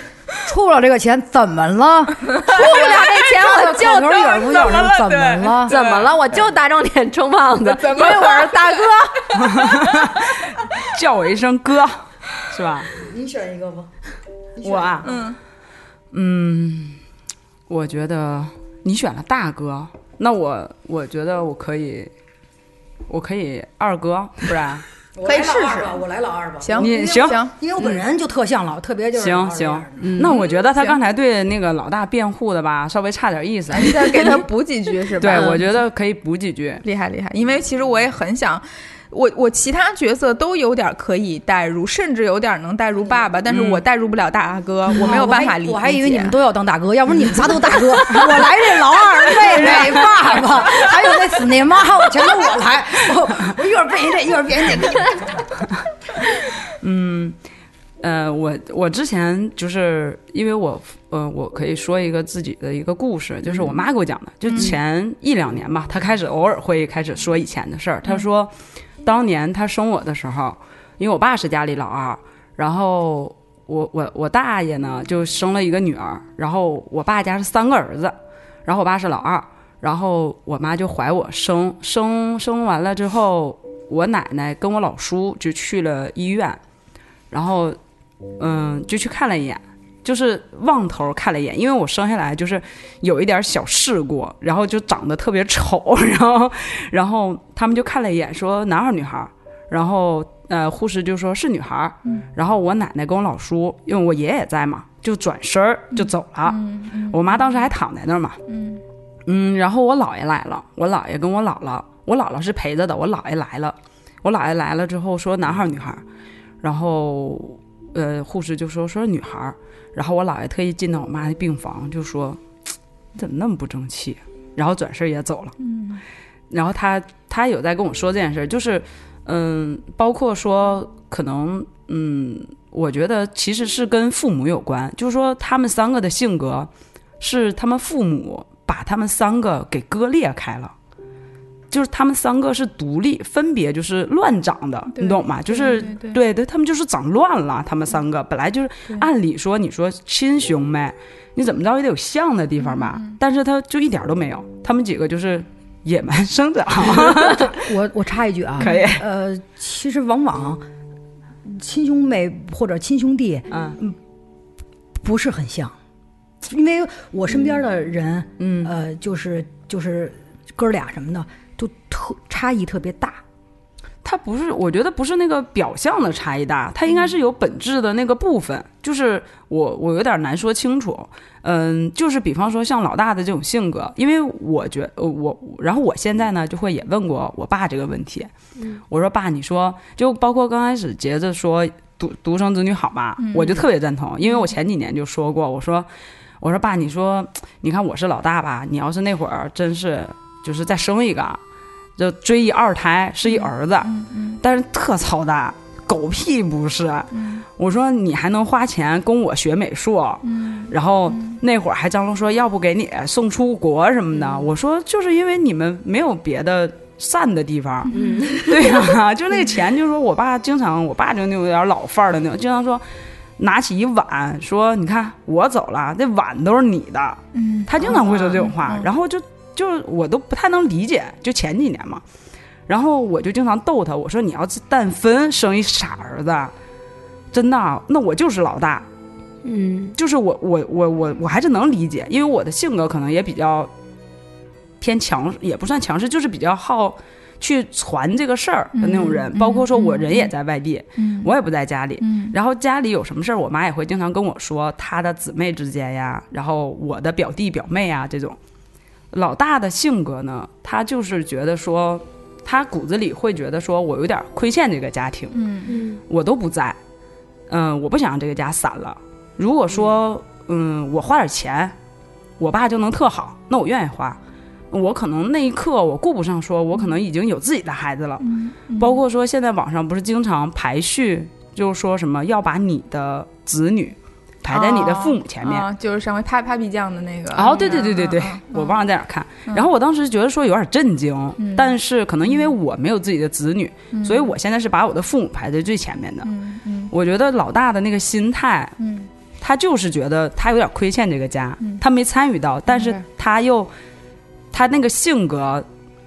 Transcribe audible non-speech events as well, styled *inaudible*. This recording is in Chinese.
出不了这个钱怎么 *laughs* 了？出不了这钱，我就口头语儿不叫什么怎么了？怎么了？我就打肿脸充胖子，因 *laughs* 怎么了为我是 *laughs* 大哥。叫我一声哥，是吧？你选一个吧。我啊，嗯嗯，我觉得你选了大哥，那我我觉得我可以，我可以二哥，不然可以试试，我来老二吧。行你行行因为我本人就特像老，特别就是老行二这样行的，那我觉得他行刚才对那个老大辩护的吧，稍微差点意思。再给他补几句是 *laughs* 吧？嗯对，我觉得可以补几句。厉害厉害，因为其实我也很想。我我其他角色都有点可以代入，甚至有点能代入爸爸，但是嗯我代入不了大哥，哦我没有办法理解。啊我还以为你们都要当大哥，要不然你们仨都大哥， *laughs* 我来这老二、妹妹、爸 *laughs* 爸，还有那死那妈，我全都我来，我我一会儿背这，一会儿背那。嗯，呃，我我之前就是因为我呃，我可以说一个自己的一个故事，就是我妈给我讲的，就前一两年吧，她开始偶尔会开始说以前的事儿。她说，当年她生我的时候，因为我爸是家里老二，然后我我我大爷呢就生了一个女儿，然后我爸家是三个儿子，然后我爸是老二。然后我妈就怀我生生生完了之后，我奶奶跟我老叔就去了医院，然后嗯就去看了一眼，就是望头看了一眼，因为我生下来就是有一点小事故，然后就长得特别丑，然后然后他们就看了一眼，说男孩儿女孩儿，然后呃护士就说是女孩儿，然后我奶奶跟我老叔，因为我爷爷也在嘛，就转身儿就走了，我妈当时还躺在那儿嘛，嗯，然后我姥爷来了，我姥爷跟我姥姥，我姥姥是陪着的，我姥爷来了，我姥爷来了之后说男孩儿女孩儿，然后呃护士就说说是女孩儿，然后我姥爷特意进到我妈的病房就说嘖你怎么那么不争气，然后转身也走了，嗯，然后他他有在跟我说这件事儿，就是嗯，包括说可能嗯，我觉得其实是跟父母有关，就是说他们三个的性格。是他们父母把他们三个给割裂开了，就是他们三个是独立，分别就是乱长的，对你懂吗？就是对对对对，他们就是长乱了，他们三个本来就是按理说，你说亲兄妹，你怎么着也得有像的地方嗯吧？但是他就一点儿都没有，他们几个就是野蛮生长，我我插一句啊，可以，呃，其实往往亲兄妹或者亲兄弟嗯不是很像，因为我身边的人，嗯呃，就是就是哥俩什么的，就特差异特别大。它不是，我觉得不是那个表象的差异大，它应该是有本质的那个部分。就是我我有点难说清楚，嗯，就是比方说像老大的这种性格，因为我觉呃我，然后我现在呢就会也问过我爸这个问题，我说爸，你说就包括刚开始杰子说独独生子女好吗？我就特别赞同，因为我前几年就说过，我说我说爸，你说你看我是老大吧，你要是那会儿真是就是再生一个。就追一二胎是一儿子，但是特操蛋，狗屁不是。我说你还能花钱供我学美术，然后那会儿还张罗说要不给你送出国什么的。我说就是因为你们没有别的善的地方，嗯 *laughs* 对呀、就那钱，就是说我爸经常，我爸就那种有点老范儿的那种，经常说。拿起一碗说：“你看，我走了，这碗都是你的。”嗯，他经常会说这种话，嗯嗯然后就就我都不太能理解，就前几年嘛，然后我就经常逗他，我说你要是但分生一傻儿子，真的，啊那我就是老大，嗯，就是我我我我我还是能理解，因为我的性格可能也比较偏强，也不算强势，就是比较好去传这个事儿的那种人，嗯包括说嗯我人也嗯在外地，嗯我也不在家里，嗯然后家里有什么事儿，我妈也会经常跟我说她的姊妹之间呀，然后我的表弟表妹啊这种。老大的性格呢，他就是觉得说，他骨子里会觉得说我有点亏欠这个家庭，嗯我都不在，嗯，我不想让这个家散了。如果说，嗯，我花点钱，我爸就能特好，那我愿意花。我可能那一刻我顾不上说，我可能已经有自己的孩子了，包括说现在网上不是经常排序，就是说什么要把你的子女排在你的父母前面。啊，就是上回啪啪比酱的那个。哦，对对对对对，嗯嗯我忘了在哪儿看。然后我当时觉得说有点震惊，但是可能因为我没有自己的子女，所以我现在是把我的父母排在最前面的。嗯嗯我觉得老大的那个心态，嗯他就是觉得他有点亏欠这个家，他没参与到，但是白他又他那个性格，